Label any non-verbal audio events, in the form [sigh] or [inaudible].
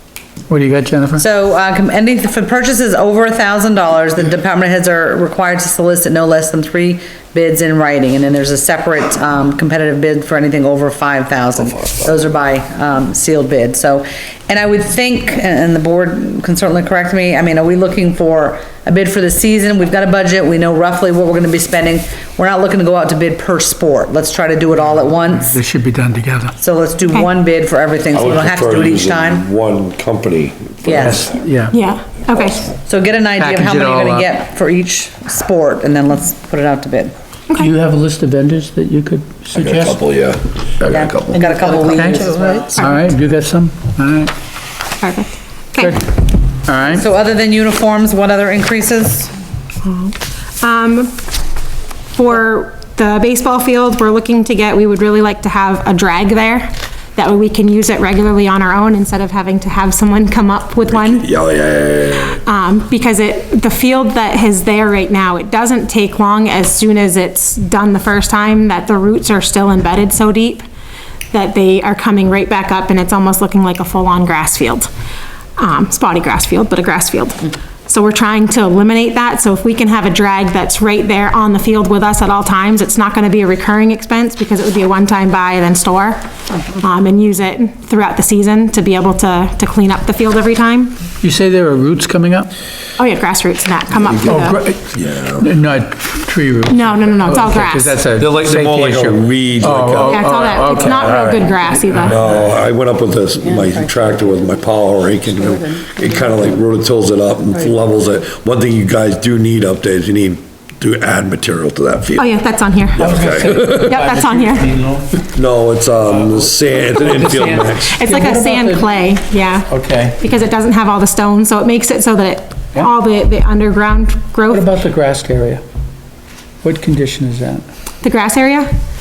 What do you got, Jennifer? So, uh, com- any, for purchases over a thousand dollars, the department heads are required to solicit no less than three bids in writing, and then there's a separate, um, competitive bid for anything over five thousand. Those are by, um, sealed bid, so, and I would think, and- and the board can certainly correct me, I mean, are we looking for a bid for the season? We've got a budget, we know roughly what we're gonna be spending, we're not looking to go out to bid per sport, let's try to do it all at once, This should be done together. so let's do one bid for everything, so we don't have to do it each time. One company. Yes. Yeah. yeah, okay, So get an idea of how Package it many you're all gonna up. get for each sport, and then let's put it out to bid. Do you have a list of vendors that you could I got a suggest? couple, yeah. I got a I've couple. got a couple of leaders as well. All right, you got some? All right, perfect. good. Okay, All right, So other than uniforms, what other increases? um, for the baseball field, we're looking to get, we would really like to have a drag there. That way we can use it regularly on our own instead of having to have someone come up with one. Yeah, yeah, yeah, yeah, um, because it, the field that is there right now, it doesn't take long as soon as it's done the first time that the roots are still embedded so deep that they are coming right back up and it's almost looking like a full-on grass field. Um, spotty grass field, but a grass field. So we're trying to eliminate that, so if we can have a drag that's right there on the field with us at all times, it's not gonna be a recurring expense because it would be a one-time buy and then store. Um, and use it throughout the season to be able to, to clean up the field every time. you say there are roots coming up? Oh yeah, grassroots and that come up. Oh, through the- great. yeah. Not tree roots? No, no, no, no, it's all Because grass. that's Yeah, a They're like- they're more safety like a issue. weed, like Oh, a- oh, it's all oh, that, it's okay, not real all right. good grass either. No, oh. I went up with this, my tractor with my power rake and it kind of like rototills it up and levels it. One thing you guys do need updates, you need to add material to that Oh field. yeah, that's on here. Yep, Okay. that's on here. [laughs] No, it's, um, sand, it's an infield mix. It's like what a about sand the- clay, yeah. Okay. Because it doesn't have all the stones, so it makes it so that it- Yeah. all the, the underground What growth, about the grass area? What condition is that? the grass area.